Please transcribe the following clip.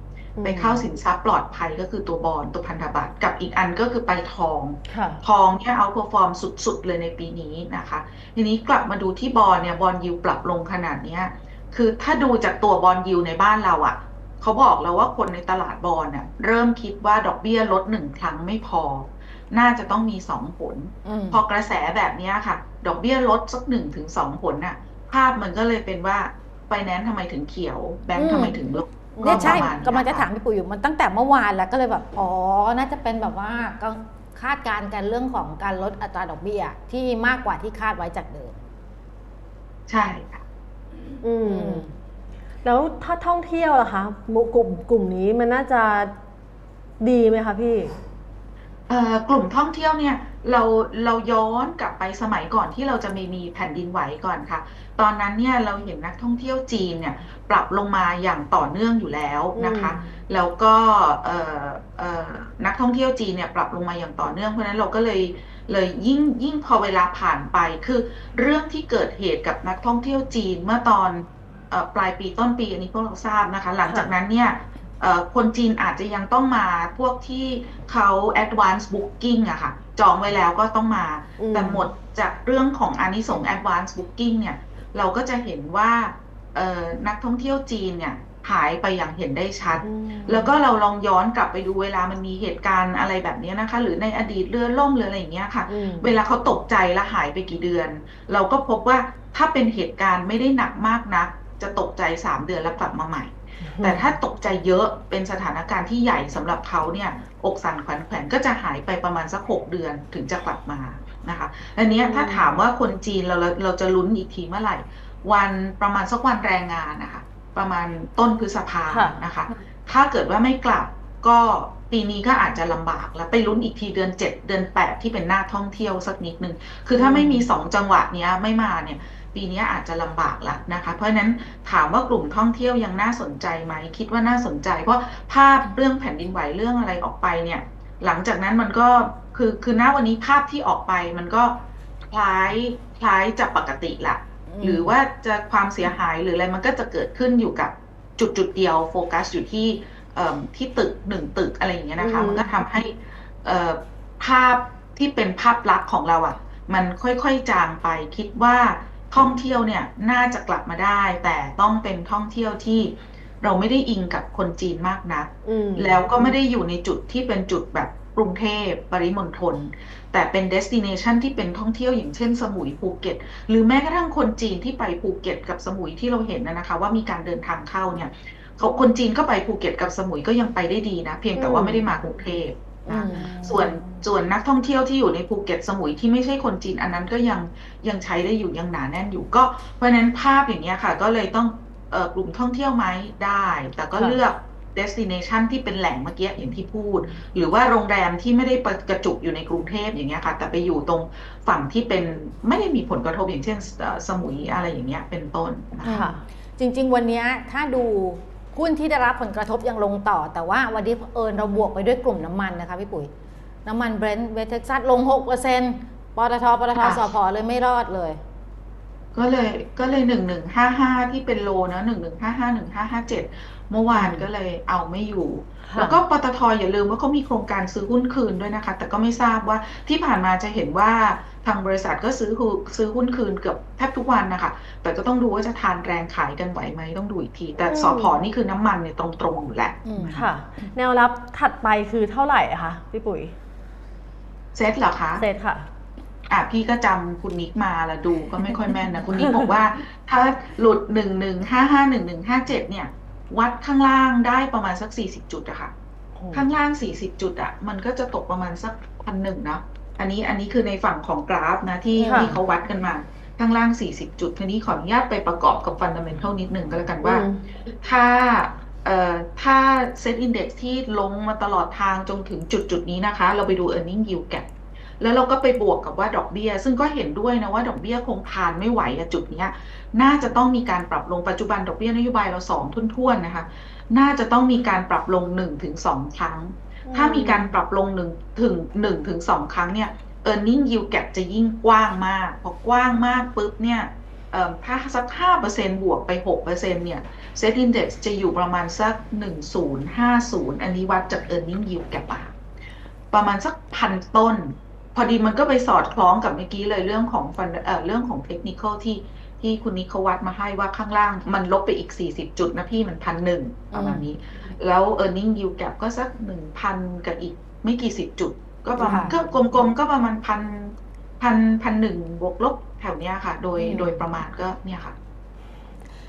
ไปเข้าสินทรัพย์ปลอดภัยก็คือตัวบอลตัวพันธบัตรกับอีกอันก็คือไปทองค่ะทองเนี่ยเอาเพอร์ฟอร์มสุดๆ เลยในปีนี้นะคะ ทีนี้กลับมาดูที่บอลเนี่ยบอลยิวปรับลงขนาดเนี้ยคือถ้าดูจากตัวบอลยิวในบ้านเราอะ่ะเขาบอกแล้วว่าคนในตลาดบอลน่ะเริ่มคิดว่าดอกเบี้ยลดหนึ่งครั้งไม่พอ น่าจะต้องมีสองผลอืมพอกระแสแบบเนี้ยค่ะ ดอกเบี้ยลดสักหนึ่งถึงสองผลน่ะ ภาพมันก็เลยเป็นว่าไฟแนนซ์ทำไมถึงเขียว แบงอืก์มทำไมถึงลบ เนี่ยใช่ประมาณเนี้ยกำลังจะค่ะถามพี่ปุ๋ยอยู่มันตั้งแต่เมื่อวานแล้วก็เลยแบบอ๋อน่าจะเป็นแบบว่าก็คาดการณ์กันเรื่องของการลดอัตราดอกเบี้ยที่มากกว่าที่คาดไว้จากเดิม ใช่ค่ะอือืมมแล้วถ้าท่องเที่ยวล่ะคะหมู่กลุ่มกลุ่มนี้มันน่าจะดีไหมคะพี่เอ่อกลุ่มท่องเที่ยวเนี่ยเราเราย้อนกลับไปสมัยก่อนที่เราจะมีมีแผ่นดินไหวก่อนค่ะ ตอนนั้นเนี่ยเราเห็นนักท่องเที่ยวจีนเนี่ยปรับลงมาอย่างต่อเนื่องอยู่แล้วนะคะ แล้วก็เอ่อเอ่อนักท่องเที่ยวจีนเนี่ยปรับลงมาอย่างต่อเนื่องเพราะฉะนั้นเราก็เลยเลยยิ่งยิ่งพอเวลาผ่านไปคือเรื่องที่เกิดเหตุกับนักท่องเที่ยวจีนเมื่อตอนเอ่อปลายปีต้นปีอันนี้พวกเราทราบนะคะ หลังจากนั้นเนี่ยเอ่อ คนจีนอาจจะยังต้องมาพวกที่เขา advance booking อะค่ะ จองไว้แล้วก็ต้องมาอืมแต่หมดจากเรื่องของอานิสงส์ advance booking เนี่ย เราก็จะเห็นว่าเอ่อนักท่องเที่ยวจีนเนี่ยหายไปอย่างเห็นได้ชัดอืมแล้วก็เราลองย้อนกลับไปดูเวลามันมีเหตุการณ์อะไรแบบนี้นะคะ หรือในอดีตเรือล่มหรืออะไรอย่างเงี้ยค่ะอืมเวลาเขาตกใจแล้วหายไปกี่เดือน เราก็พบว่าถ้าเป็นเหตุการณ์ไม่ได้หนักมากนัก จะตกใจ3เดือนแล้วกลับมาใหม่ แต่ถ้าตกใจเยอะเป็นสถานการณ์ที่ใหญ่สำหรับเขาเนี่ยอกสั่นขวัญแขวนก็จะหายไปประมาณสัก6เดือนถึงจะกลับมานะคะอันเนี้ยถ้าถามว่าคนจีนเราเราเราจะลุ้นอีกทีเมื่อไหร่ วันประมาณสักวันแรงงานนะคะประมาณต้นพฤษภาค่ะนะคะ ถ้าเกิดว่าไม่กลับก็ปีนี้ก็อาจจะลำบากแล้วไปลุ้นอีกทีเดือน 7 เดือน 8 ที่เป็นหน้าท่องเที่ยวสักนิดนึง คือถ้าไม่มีสองจังหวะเนี้ยไม่มาเนี่ย ปีนี้อาจจะลำบากละนะคะ เพราะฉะนั้นถามว่ากลุ่มท่องเที่ยวยังน่าสนใจไหมคิดว่าน่าสนใจ เพราะภาพเรื่องแผ่นดินไหวเรื่องอะไรออกไปเนี่ยหลังจากนั้นมันก็คือคือณวันนี้ภาพที่ออกไปมันก็คล้ายคล้ายจะปกติละหรือว่าจะความเสียหายหรืออะไรมันก็จะเกิดขึ้นอยู่กับจุดจุดเดียวโฟกัสอยู่ที่เอิ่มที่ตึกหนึ่งตึกอะไรอย่างเงี้ยนะคะอืมมันก็ทำให้เอ่อภาพที่เป็นภาพลักษณ์ของเราอะ มันค่อยๆจางไปคิดว่า ท่องเที่ยวเนี่ยน่าจะกลับมาได้ แต่ต้องเป็นท่องเที่ยวที่เราไม่ได้อิงกับคนจีนมากนักอืมแล้วก็ไม่ได้อยู่ในจุดที่เป็นจุดแบบกรุงเทพปริมณฑลแต่เป็นเดสติเนชันที่เป็นท่องเที่ยวอย่างเช่น สมุยภูเก็ต หรือแม้กระทั่งคนจีนที่ไปภูเก็ตกับสมุยที่เราเห็นนะนะคะ ว่ามีการเดินทางเข้าเนี่ยเขาคนจีนก็ไปภูเก็ตกับสมุยก็ยังไปได้ดีนะ เพียงแต่ว่าไม่ได้มากรุงเทพอื นะมส่วนส่วนนักท่องเที่ยวที่อยู่ในภูเก็ตสมุยที่ไม่ใช่คนจีนอันนั้นก็ยังยังใช้ได้อยู่ยังหนาแน่นอยู่ก็เพราะฉะนั้นภาพอย่างเงี้ยค่ะ ก็เลยต้องเอ่อกลุ่มท่องเที่ยวไหมได้ แต่ก็ค่ะเลือก destination ที่เป็นแหล่งเมื่อกี้อย่างที่พูด หรือว่าโรงแรมที่ไม่ได้กระจุกอยู่ในกรุงเทพอย่างเงี้ยค่ะ แต่ไปอยู่ตรงฝั่งที่เป็นไม่ได้มีผลกระทบอย่างเช่นเอ่อสมุยอะไรอย่างเงี้ยเป็นต้นนะคะค่ะจริง ๆ วันเนี้ยถ้าดู หุ้นที่ได้รับผลกระทบยังลงต่อ แต่ว่าวันนี้เผอิญเราบวกไปด้วยกลุ่มน้ำมันนะคะพี่ปุ๋ย น้ำมันเบรนท์เวสเท็กซัสลง 6%ปตทปตทค่ะสพเลยไม่รอดเลย ก็เลยก็เลยหนึ่งหนึ่งห้าห้าที่เป็นโลนะหนึ่งหนึ่งห้าห้าหนึ่งห้าห้าเจ็ด เมื่อวานก็เลยเอาไม่อยู่ค่ะแล้วก็ปตทอย่าลืมว่าเขามีโครงการซื้อหุ้นคืนด้วยนะคะ แต่ก็ไม่ทราบว่าที่ผ่านมาจะเห็นว่าทางบริษัทก็ซื้อหุ้นซื้อหุ้นคืนเกือบแทบทุกวันนะคะ แต่ก็ต้องดูว่าจะทานแรงขายกันไหวไหมต้องดูอีกที แต่อืมสพนี่คือน้ำมันเนี่ยตรงๆอยู่แหละอืมค่ะ แนวรับถัดไปคือเท่าไหร่อะคะพี่ปุ๋ยเซ็ตเหรอคะเซตค่ะอะพี่ก็จำคุณนิกมาละดูก็ไม่ค่อยแม่นนะ คุณนิกบอกว่า ถ้าหลุดหนึ่งหนึ่งห้าห้าหนึ่งหนึ่งห้าเจ็ดเนี่ย วัดข้างล่างได้ประมาณสักสี่สิบจุดอะค่ะ ข้างล่างสี่สิบจุดอะมันก็จะตกประมาณสักพันหนึ่งนะอันนี้อันนี้คือในฝั่งของกราฟนะที่ค่ะ ที่เขาวัดกันมา ข้างล่างสี่สิบจุดทีนี้ขออนุญาตไปประกอบกับฟันดัมเมนทัลนิดหนึ่งก็แล้วกันว่า อืมถ้าเอ่อถ้าเซตอินดี x ที่ลงมาตลอดทางจนถึงจุดจุดนี้นะคะ เราไปดู e a r n i n g yield gap แล้วเราก็ไปบวกกับว่าดอกเบี้ย ซึ่งก็เห็นด้วยนะว่าดอกเบี้ยคงทานไม่ไหวอะจุดเนี้ย น่าจะต้องมีการปรับลงปัจจุบันดอกเบี้ยนโยบายเราสองทุ่วนๆนะคะ น่าจะต้องมีการปรับลง1นถึงสครั้ง ถ้ามีการปรับลง1ถึง1ถึง2ครั้งเนี่ย e a r n i n g yield gap จะยิ่งกว้างมาก พอกว้างมากปุ๊บเนี่ยเอิ่มถ้าสัก 5%บวกไป 6%เนี่ยเซตอินดี x จะอยู่ประมาณสัก 1050 อันนี้วัดจาก e a r n i n g yield gap อะประมาณสักพันต้น พอดีมันก็ไปสอดคล้องกับเมื่อกี้เลยเรื่องของฟันเอ่อเรื่องของเทคนิคที่ที่คุณนิกเขาวัดมาให้ว่าข้างล่างมันลบไปอีก 40 จุดนะพี่มันพันหนึ่งประมาณนี้ แล้ว e a r n i n g yield gap ก็สัก1,000กับอีกไม่กี่สิบจุด ก็ประมาณค่ะก็กลมๆก็ประมาณพันพันพันหนึ่งบวกลบแถวเนี้ยค่ะ โดยอืมโดยประมาณก็เนี่ยค่ะ